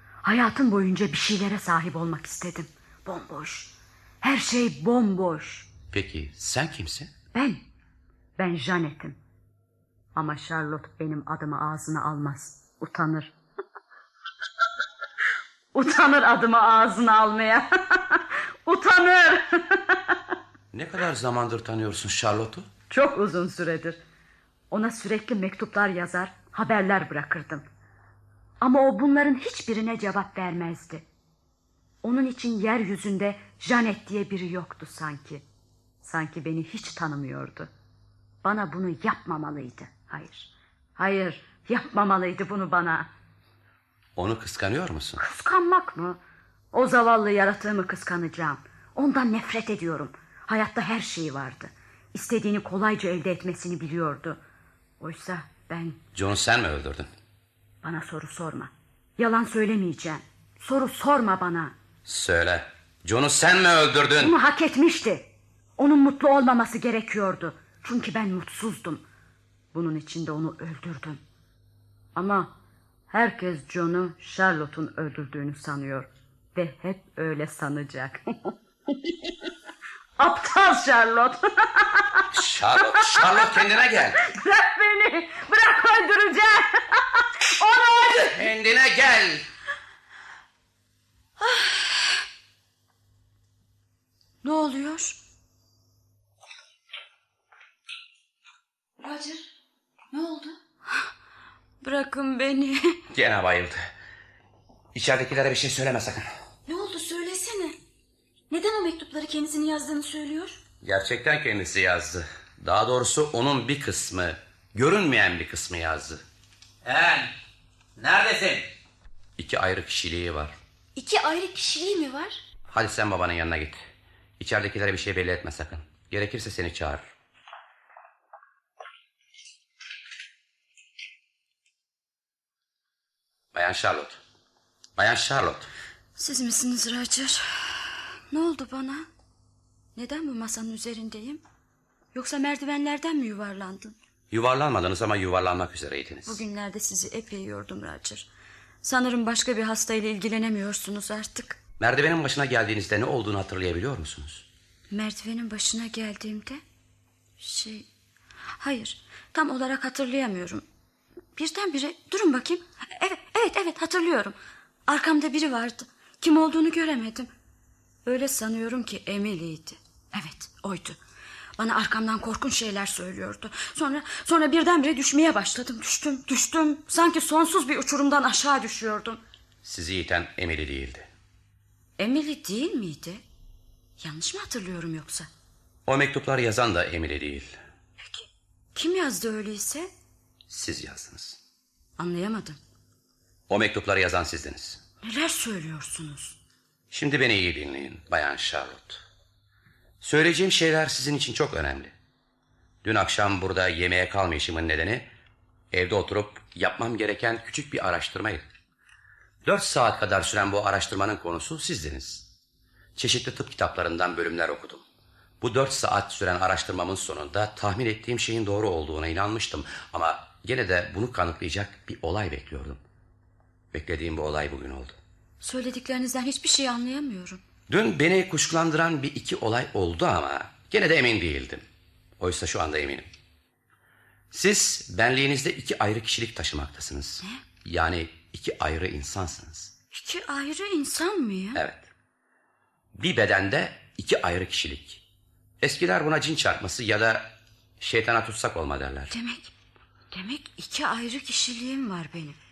Hayatım boyunca bir şeylere sahip olmak istedim. Bomboş. Her şey bomboş. Peki sen kimsin? Ben, ben Janet'im. Ama Charlotte benim adımı ağzına almaz. Utanır. Utanır adımı ağzına almaya. Utanır. Ne kadar zamandır tanıyorsun Charlotte'u? Çok uzun süredir. Ona sürekli mektuplar yazar, haberler bırakırdım. Ama o bunların hiçbirine cevap vermezdi. Onun için yeryüzünde Janet diye biri yoktu sanki. Sanki beni hiç tanımıyordu. Bana bunu yapmamalıydı. Hayır. Hayır, yapmamalıydı bunu bana. Onu kıskanıyor musun? Kıskanmak mı? O zavallı yaratığımı kıskanacağım. Ondan nefret ediyorum. Hayatta her şeyi vardı. İstediğini kolayca elde etmesini biliyordu. Oysa ben John'u sen mi öldürdün? bana soru sorma. Yalan söylemeyeceğim. Soru sorma bana. Söyle. John'u sen mi öldürdün? Bunu hak etmişti. Onun mutlu olmaması gerekiyordu. Çünkü ben mutsuzdum. Bunun için de onu öldürdüm. Ama herkes John'u Charlotte'un öldürdüğünü sanıyor. Ve hep öyle sanacak. Aptal Charlotte. Charlotte, Charlotte kendine gel. Bırak beni. Bırak öldüreceğim. Onu öldür. Kendine gel. Ah. Ne oluyor? Roger ne oldu? Bırakın beni. Gene bayıldı. İçeridekilere bir şey söyleme sakın. Ne oldu söylesene. Neden o mektupları kendisini yazdığını söylüyor? Gerçekten kendisi yazdı. Daha doğrusu onun bir kısmı, görünmeyen bir kısmı yazdı. Hen, neredesin? İki ayrı kişiliği var. İki ayrı kişiliği mi var? Hadi sen babanın yanına git. İçeridekilere bir şey belli etme sakın. Gerekirse seni çağırır. Bayan Charlotte. Bayan Charlotte. Siz misiniz Roger? Ne oldu bana? Neden bu masanın üzerindeyim? Yoksa merdivenlerden mi yuvarlandım? Yuvarlanmadınız ama yuvarlanmak üzereydiniz. Bugünlerde sizi epey yordum Roger. Sanırım başka bir hastayla ilgilenemiyorsunuz artık. Merdivenin başına geldiğinizde ne olduğunu hatırlayabiliyor musunuz? Merdivenin başına geldiğimde... Şey... Hayır, tam olarak hatırlayamıyorum. Birdenbire... Durun bakayım. Evet, evet, evet hatırlıyorum. Arkamda biri vardı. Kim olduğunu göremedim. Öyle sanıyorum ki Emily'ydi. Evet, oydu. Bana arkamdan korkunç şeyler söylüyordu. Sonra sonra birdenbire düşmeye başladım. Düştüm, düştüm. Sanki sonsuz bir uçurumdan aşağı düşüyordum. Sizi iten Emily değildi. Emily değil miydi? Yanlış mı hatırlıyorum yoksa? O mektuplar yazan da Emily değil. Kim yazdı öyleyse? Siz yazdınız. Anlayamadım. O mektupları yazan sizdiniz. Neler söylüyorsunuz? Şimdi beni iyi dinleyin Bayan Charlotte. Söyleyeceğim şeyler sizin için çok önemli. Dün akşam burada yemeğe kalmayışımın nedeni evde oturup yapmam gereken küçük bir araştırmaydı. Dört saat kadar süren bu araştırmanın konusu sizdiniz. Çeşitli tıp kitaplarından bölümler okudum. Bu dört saat süren araştırmamın sonunda tahmin ettiğim şeyin doğru olduğuna inanmıştım. Ama gene de bunu kanıtlayacak bir olay bekliyordum. Beklediğim bu olay bugün oldu. Söylediklerinizden hiçbir şey anlayamıyorum. Dün beni kuşkulandıran bir iki olay oldu ama gene de emin değildim. Oysa şu anda eminim. Siz benliğinizde iki ayrı kişilik taşımaktasınız. Yani iki ayrı insansınız. İki ayrı insan mıyım? Evet. Bir bedende iki ayrı kişilik. Eskiler buna cin çarpması ya da şeytana tutsak olma derler. Demek, demek iki ayrı kişiliğim var benim.